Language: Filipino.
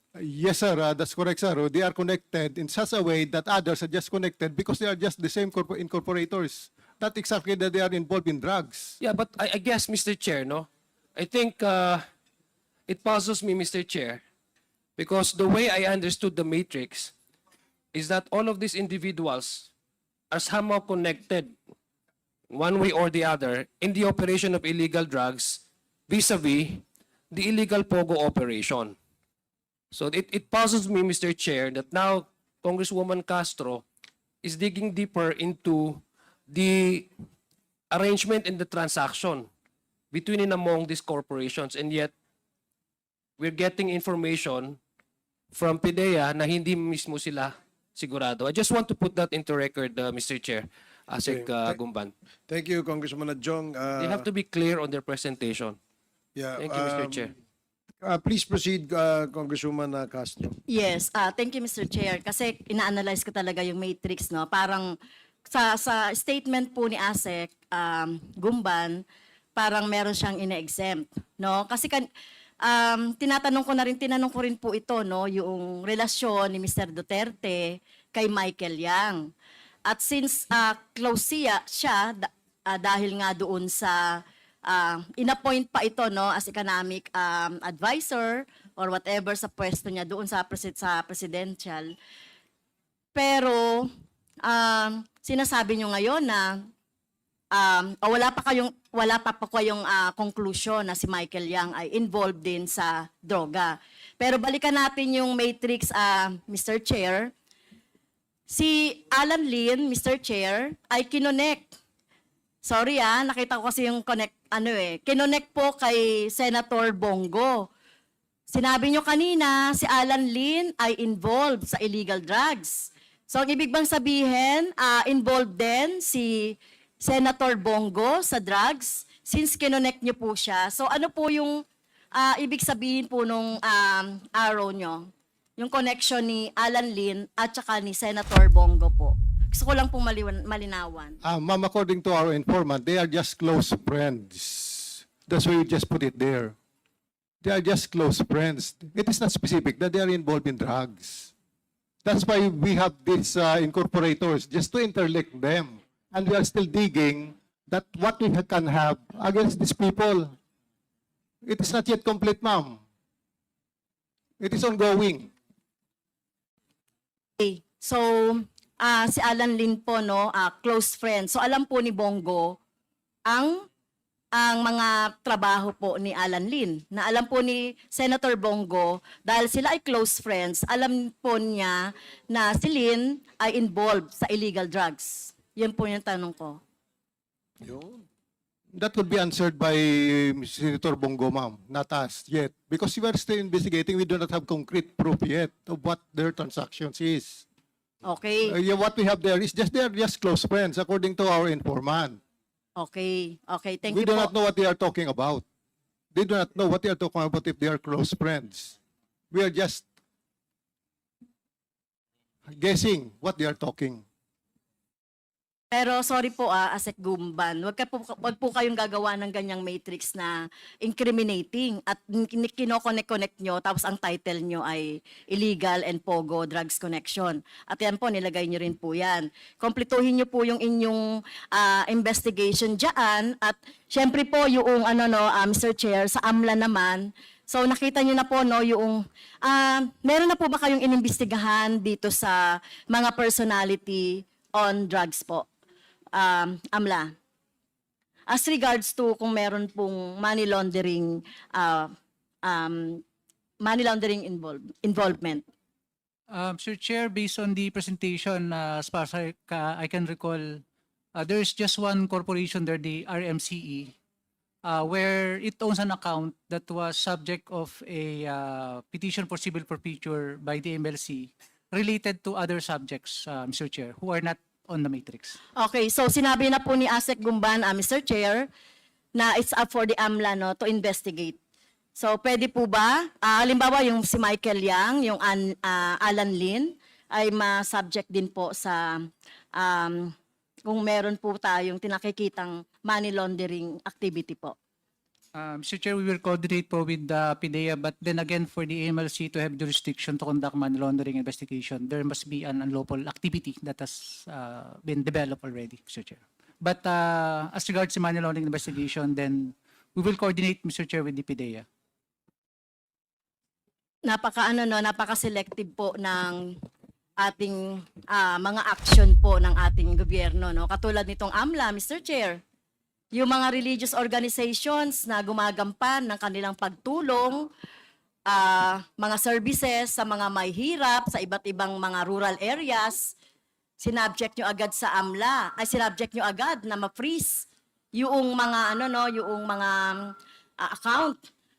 Yes, sir. uh, that's correct, sir. They are connected in such a way that others are just connected because they are just the same corpo- incorporators. Not exactly that they are involved in drugs. Yeah, but I, I guess, Mr. Chair, no? I think uh, it puzzles me, Mr. Chair, because the way I understood the matrix is that all of these individuals are somehow connected, one way or the other, in the operation of illegal drugs vis-a-vis the illegal POGO operation. So it, it puzzles me, Mr. Chair, that now Congresswoman Castro is digging deeper into the arrangement and the transaction between and among these corporations and yet we're getting information from PIDEA na hindi mismo sila sigurado. I just want to put that into record, uh, Mr. Chair, Asik uh, Gumban. Thank you, Congressman Adjong. Uh, They have to be clear on their presentation. yeah, Thank you, Mr. um, Chair. Uh, please proceed, uh, Congresswoman uh, Castro. Yes, ah thank you Mr. Chair kasi ina-analyze ko talaga yung matrix no. Parang sa sa statement po ni ASEC um Gumban, parang meron siyang ine-exempt, no? Kasi kan um tinatanong ko na rin tinanong ko rin po ito no, yung relasyon ni Mr. Duterte kay Michael Yang. At since ah, close siya, siya da- ah, dahil nga doon sa uh, inappoint pa ito no as economic um, advisor or whatever sa pwesto niya doon sa presid sa presidential. Pero um, sinasabi niyo ngayon na um, o wala pa kayong wala pa pa kayong ah, conclusion na si Michael Yang ay involved din sa droga. Pero balikan natin yung matrix ah, Mr. Chair. Si Alan Lin, Mr. Chair, ay kinonek Sorry ah, nakita ko kasi yung connect, ano eh, kinonect po kay Senator Bongo. Sinabi nyo kanina, si Alan Lin ay involved sa illegal drugs. So, ang ibig bang sabihin, ah, involved din si Senator Bongo sa drugs since kinonect nyo po siya. So, ano po yung ah, ibig sabihin po nung um, arrow nyo, yung connection ni Alan Lin at saka ni Senator Bongo po. Gusto ko lang pong maliwan, malinawan. Uh, ma'am, according to our informant, they are just close friends. That's why we just put it there. They are just close friends. It is not specific that they are involved in drugs. That's why we have these uh, incorporators, just to interlink them. And we are still digging that what we can have against these people. It is not yet complete, ma'am. It is ongoing. Okay. So, ah si Alan Lin po, no, ah, close friend. So, alam po ni Bongo ang ang mga trabaho po ni Alan Lin. Na alam po ni Senator Bongo, dahil sila ay close friends, alam po niya na si Lin ay involved sa illegal drugs. Yan po yung tanong ko. That would be answered by Senator Bongo, ma'am, not us yet. Because we are still investigating, we do not have concrete proof yet of what their transactions is. Okay. Uh, yeah, what we have there is just they are just close friends, according to our informant. Okay. Okay. Thank we you do po. not know what they are talking about. They do not know what they are talking about if they are close friends. We are just guessing what they are talking. Pero sorry po ah, Asek Gumban, wag, ka po, wag po kayong gagawa ng ganyang matrix na incriminating at kin- kino-connect-connect nyo tapos ang title nyo ay illegal and pogo drugs connection. At yan po, nilagay nyo rin po yan. Kompletuhin nyo po yung inyong ah, investigation dyan at syempre po yung ano no, ah, Mr. Chair, sa AMLA naman, So nakita niyo na po no yung ah, meron na po ba kayong inimbestigahan dito sa mga personality on drugs po? Um, Amla. As regards to kung meron pong money laundering ah, um, money laundering involved, involvement. Um, Sir Chair, based on the presentation, uh, as far as I, ca- I can recall, uh, there is just one corporation there, the RMCE, uh, where it owns an account that was subject of a uh, petition for civil forfeiture by the MLC related to other subjects, uh, Mr. Chair, who are not on the matrix. Okay, so sinabi na po ni Asek Gumban, ah, Mr. Chair, na it's up for the AMLA no, to investigate. So pwede po ba, ah, halimbawa yung si Michael Yang, yung An- ah, Alan Lin, ay ma-subject din po sa um, kung meron po tayong tinakikitang money laundering activity po. Uh, Mr. Chair, we will coordinate po with the PIDEA, but then again, for the AMLC to have jurisdiction to conduct money laundering investigation, there must be an unlawful activity that has uh, been developed already, Mr. Chair. But uh, as regards to money laundering investigation, then we will coordinate, Mr. Chair, with the PIDEA. napaka ano no, napaka-selective po ng ating ah, mga action po ng ating gobyerno no. Katulad nitong AMLA, Mr. Chair. Yung mga religious organizations na gumagampan ng kanilang pagtulong ah, mga services sa mga may hirap sa iba't ibang mga rural areas, sinabject nyo agad sa AMLA, ay sinabject nyo agad na ma-freeze yung mga ano no, yung mga ah, account